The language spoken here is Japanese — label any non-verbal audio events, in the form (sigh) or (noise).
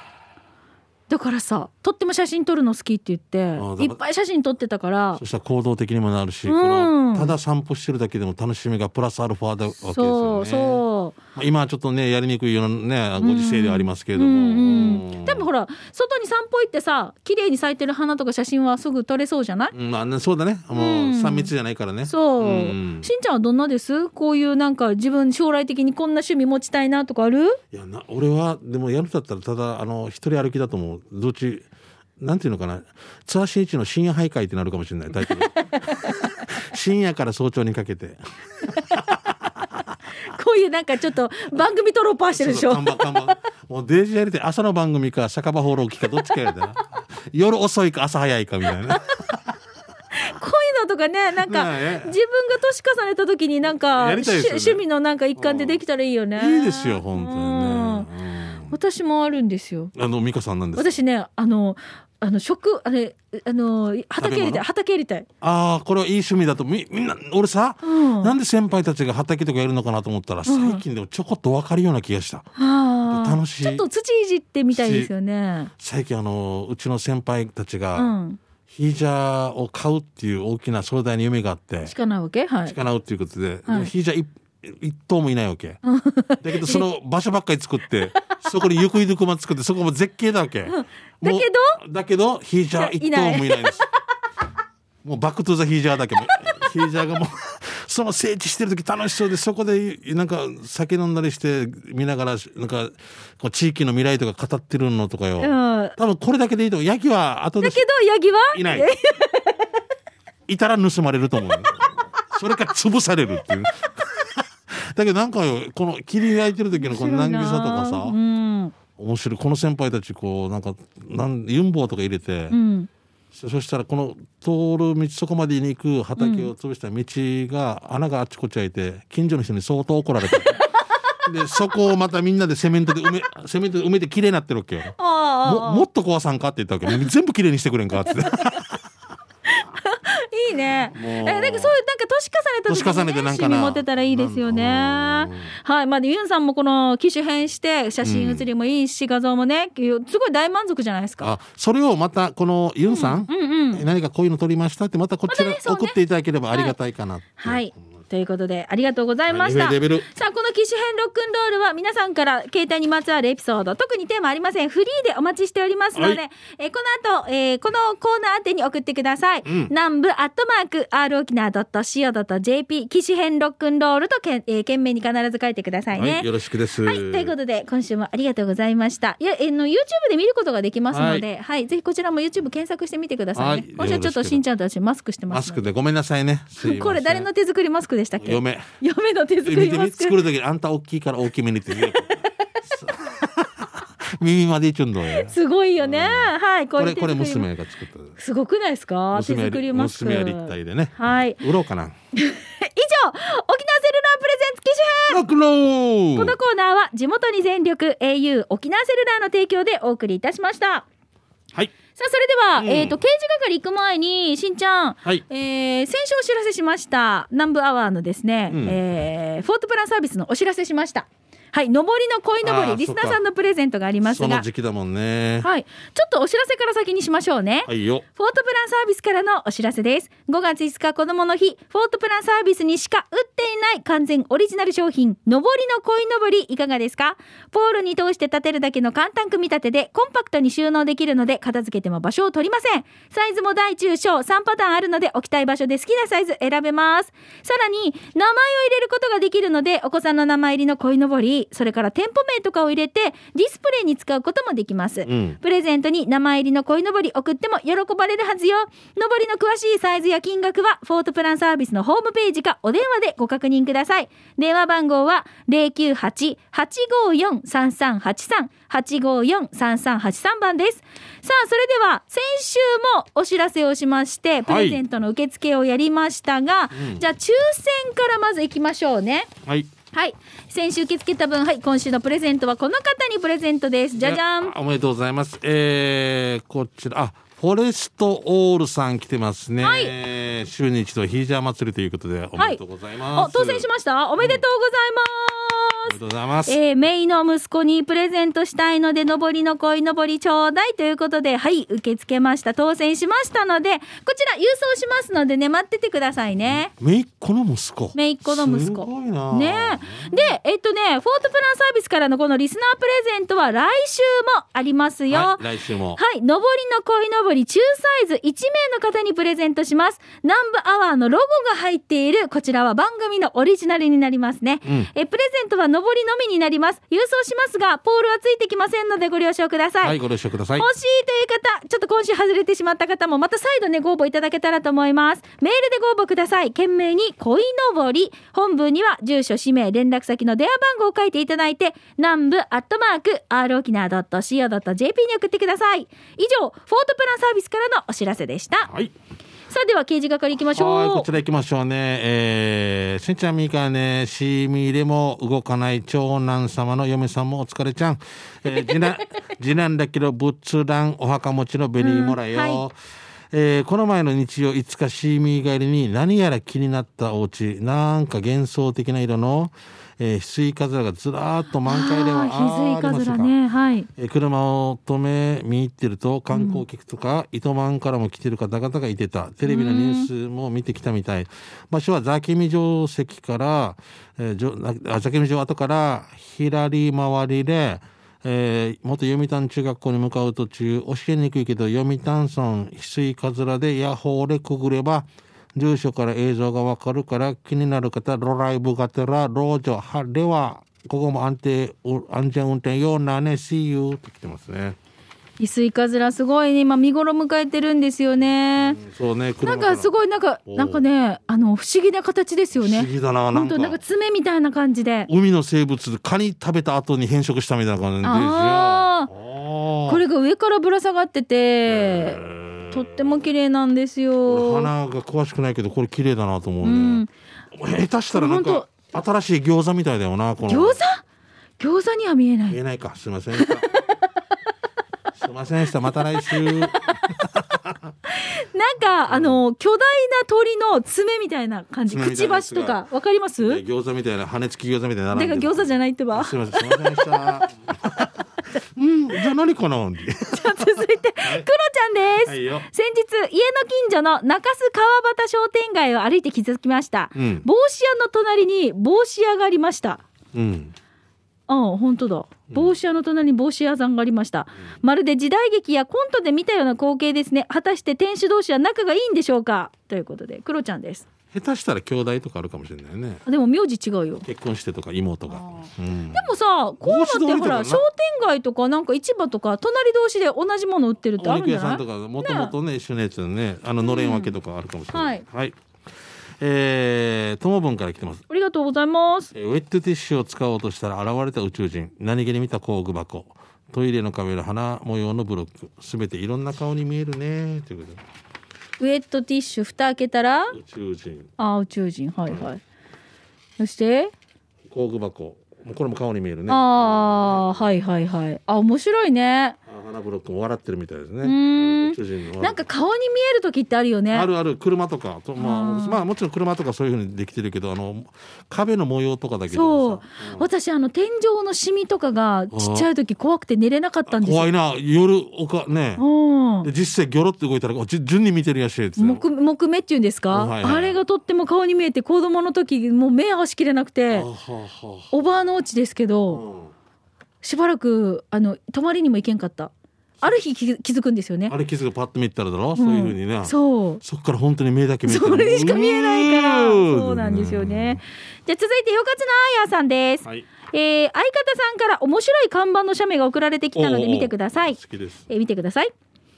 だからさ、とっても写真撮るの好きって言あだっかて、らいっぱい写真撮ってたからそ、したら行動的にもなるし、うんこのただ散歩してるだけでも楽しみがプラスアルファだわけですよねそう、そう。まあ今はちょっとねやりにくいようなねご時世ではありますけれども、うんうん、うんでもほら外に散歩行ってさ綺麗に咲いてる花とか写真はすぐ撮れそうじゃない、うんまあねそうだねもううん3密じゃないからね、そう、んしんちゃんはどんなですこういうなんか自分将来的にこんな趣味持ちたいなとかあるいやな俺はでもやるんだったらただあの一人歩きだと思うどっちなんていうのかなツアー新一の深夜徘徊ってなるかもしれない (laughs) タイトル深夜から早朝にかけてこういうなんかちょっと番組トロッパーしてるでしょそうそう看板看板もうデージやりて朝の番組か酒場放浪記かどっちかやでな夜遅いか朝早いかみたい (laughs) なこういうのとかねなんかねえ自分が年重ねた時になんか、やりたいですよね趣趣味のなんか一環でできたらいいよね、いいですよ本当にうねん、私もあるんですようんあの美香さんなんです私ねあのあの食あれあの畑やり食たべい物畑やりたい、ああこれはいい趣味だとみみんな俺さ、うん、なんで先輩たちが畑とかやるのかなと思ったら、最近でもちょこっと分かるような気がしたああ楽しいちょっと土いじってみたいですよね。最近あのうちの先輩たちうがん。ヒージャーを買うっていう大きな壮大な夢があって、しかないわけはい。なうっていうことで、はいヒージャー一一頭もいない (laughs) わけ。だけどその場所ばっかり作って、 (laughs) そこにゆくゆくま作って、そこも絶景だわけ。だけどだけど、ヒージャー一頭もいないんです。 (laughs) もうバックトゥザヒージャーだけも。ヒージャーがもう、 (laughs) その整地してる時楽しそうで、そこでなんか酒飲んだりして、見ながら、なんか、こう地域の未来とか語ってるのとかよ。うん多分これだけでいいと思う。ヤギは後でだけどヤギはいない。いたら盗まれると思う。それか潰され (laughs) るっていう。だけどなんかよ、この切り開いてる時のこの難儀さとかさう、ん。面白い。この先輩たちこう、なんか、なんユンボウとか入れて、うん。そそしたらこの通る道そこまでに行く畑を潰した道が、穴があっちこっち開いて、近所の人に相当怒ら (laughs) れて。で、そこをまたみんなでセメントで埋め、セメントで埋めて綺麗になってるわけよ。もああ。もっと壊さんかって言ったわけ。全部綺麗にしてくれんかって。いいいいね。え、もなんかそういう、なうんか年重ねた時年重に、ね、ねてなん趣か味な持てたらいいですよね。なんうんはい。まあ、でユンさんもこの機種変して、写真写りもいいし、画像もね、すごい大満足じゃないですか。あそれをまたこのユンさん、うんうん。何かこういうの撮りましたってまたこちらまたねそうね送っていただければありがたいかなってはい。ということで、ありがとうございました。レベルレベルさあ、この機種編ロックンロールは皆さんから携帯にまつわるエピソード、特にテーマありません。フリーでお待ちしておりますので、はえーこの後、えーこのコーナー宛てに送ってください。南部アットマーク、r 沖縄 .co.jp、機種編ロックンロールとけん、えー、懸命に必ず書いてくださいね。はい、よろしくです。はい、ということで、今週もありがとうございました。いや、えーの、YouTube で見ることができますので、はい、ぜひこちらも YouTube 検索してみてくださいね。はい今週はちょっとしんちゃんと私マスクしてまマすスので。クでごめんなさいね。すいませんこれ誰の手作りマスクでしたっけ嫁。嫁の手作見りてマみスク。作るときにあんた大きいから大きめにっ (laughs) て言うよ (laughs) 耳までいちゅんどんや。すごいよね。はい、ここういれうこれ手作りマスク。娘が作った。すごくないですか手娘は作りマスク。娘は立体でね。はい。 (laughs) 以上、沖売ろうかな。縄セルラープレゼンツ機種編ロックンローこのコーナーは地元に全力 au 沖縄セルラーの提供でお送りいたしました。はい。さあ、それでは、うんえっ、と、刑事係行く前に、しんちゃん、はいえー先週お知らせしました、南部アワーのですね、うんえーフォートプランサービスのお知らせしました。はい、上りの鯉のぼあり、ーリスナーさんのプレゼントがありますそがの、時期だもんね。はい、ちょっとお知らせから先にしましょうね。はいよ。フォートプランサービスからのお知らせです。5月5日子供の日、フォートプランサービスにしか売っていない完全オリジナル商品、のぼりの鯉のぼりいかがですかポールに通して立てるだけの簡単組み立てでコンパクトに収納できるので片付けても場所を取りません。サイズも大中小3パターンあるので置きたい場所で好きなサイズ選べます。さらに、名前を入れることができるのでお子さんの名前入りの鯉のぼり、それから店舗名とかを入れてディスプレイに使うこともできます。うん。プレゼントに名前入りの鯉のぼり送っても喜ばれるはずよ。のぼりの詳しいサイズや金額は、フォートプランサービスのホームページかお電話でご確認ください。電話番号は098-854-3383、854-3383番です。さあ、それでは、先週もお知らせをしまして、プレゼントの受付をやりましたが、うんじゃあ抽選からまず行きましょうね。はい。はい。先週受け付けた分、はい、今週のプレゼントはこの方にプレゼントです。じゃじゃん。あ。おめでとうございます。えー、こちら、あ、フォレストオールさん来てますね。はい週に一度ヒージャー祭りということで、おめでとうございます。お当選しましたおめでとうございおめます、でとうございます。えー、メイの息子にプレゼントしたいので、のぼりの恋のぼりちょうだいということで、はい、受け付けました。当選しましたので、こちら郵送しますのでね、待っててくださいね。めいっ子の息子。姪っ子の息子すごいな。ねえ。で、えっとね、フォートプランサービスからのこのリスナープレゼントは来週もありますよ。はい、来週はも。い、上りの鯉のぼり中サイズ1名の方にプレゼントします。南部アワーのロゴが入っている、こちらは番組のオリジナルになりますね。うんえプレゼントは上りのみになります。郵送しますが、ポールはついてきませんのでご了承ください。はい、ご了承ください。欲しいという方、ちょっと今週外れてしまった方も、また再度ね、ご応募いただけたらと思います。メールでご応募ください。懸命に、恋のぼり。本文には、住所、氏名、連絡先の電話番号を書いていただいて、南部アットマーク、r 沖縄 .co.jp に送ってください。以上、フォートプランサービスからのお知らせでした。はい。さあ、では、刑事係行きましょう。はい、こちら行きましょうね。えー、せんちゃんみーかね、しみれも動かない長男様の嫁さんもお疲れちゃん。え (laughs) ー、次男、次男だけど仏壇お墓持ちのベリーもらよ。うんはえーこの前の日曜いつかシーミー帰りに何やら気になったお家なんか幻想的な色の、えー翡翠カズラがずらーっと満開ではあーあ日付ーいあかりまずすらかね。はい。えー車を止め見入ってると観光客とか、糸満からも来てる方々がいてたテレビのニュースも見てきたみたい場所はザキミ城跡から、えーじょあザキミ城跡から左回りで、えー元読谷中学校に向かう途中教えにくいけど読谷村翡翠かずらでヤッホーでくぐれば住所から映像がわかるから気になる方ロライブがてら老女はではここも安定う安全運転ようなね See you と来てますね、イスイカズラすごいね、今見頃迎えてるんですよね。そうね車なんかすいごいなんかおうなんかねあの不思議な形ですよ不思ね。議だなな本んか当なんか爪みたいな感じで。海の生物でカニ食べた後に変色したみたいな感じですよああこれが上からぶら下がってて、れとっても綺麗なんですよ。花が詳しくないけどこれ綺麗だなと思ううね、ん、下手したらなんこれか新しい餃子みたいだよなこの餃子餃子には見えな言い。えないかすいませんでした (laughs) すいませんでしたまた来週なんなんか、あの、巨大な鳥の爪みたいな感じ。爪くみたちいなばやしつとがか、わかりますえ餃子みたいな羽根付き餃子みたいなだから餃子じゃないってば。すみませんすいませんでした (laughs) うんじゃあ何かな続いて、クロちゃんです。はいよ先日、家の近所の中洲川端商店街を歩いて気づきました。うん帽子屋の隣に帽子屋がありました。うんうん、本当だ。帽子屋の隣に帽子屋さんがありました。まるで時代劇やコントで見たような光景ですね。果たして店主同士は仲がいいんでしょうかということで、クロちゃんです。下手したら兄弟とかあるかもしれないねあでも名字違うよ。結婚してとか妹がうんでもさ、こういうのってほら、帽子通商りとかな店街とかなんか市場とか、隣同士で同じもの売ってるっておあるん肉じ屋ゃさんなといかもともとね一緒のやつねあののれん分けとかあるかもしれない、うんはい、えー、ともぶんから来てますありがとうございます。えーウェットティッシュを使おうとしたら現れた宇宙人何気に見た工具箱トイレの壁の花模様のブロックすべていろんな顔に見えるねということウでェットティッシュ、蓋開けたら、宇宙人あ、宇宙人、はいはい。そして、工具箱もうこれも顔に見えるねあー、はいはいはい。あ、面白いね。あ花ブロックも笑ってるみたいですねうーん宇宙人のなんか顔に見える時ってあるよね。あるある車とかとまあーあ、まあ、もちろん車とかそういうふうにできてるけどあの壁の模様とかだけでそもうさ、私あの天井のシミとかがちっちゃい時怖くて寝れなかったんですよ。怖いな夜おかねうんで実際ギョロって動いたらあじゅ順に見てるやしって言ってた木木目っていうんですか、うんはいはいあれがとっても顔に見えて子供の時もう目合わしきれなくてよあはあはおばあのお家ですけあど、うんしばらくあの泊まりにも行けんかったある日気気づくんですよねあれ気づくパッと見たらだろ、そういうふうにんねそそうっから本当に目だけ見えてるそれしか見えないからうんそうなんですよねじゃあ続いてよかつなあやさんです、はいえー相方さんから面白い看板の写メが送られてきたので見てくださ好いきですえー見てください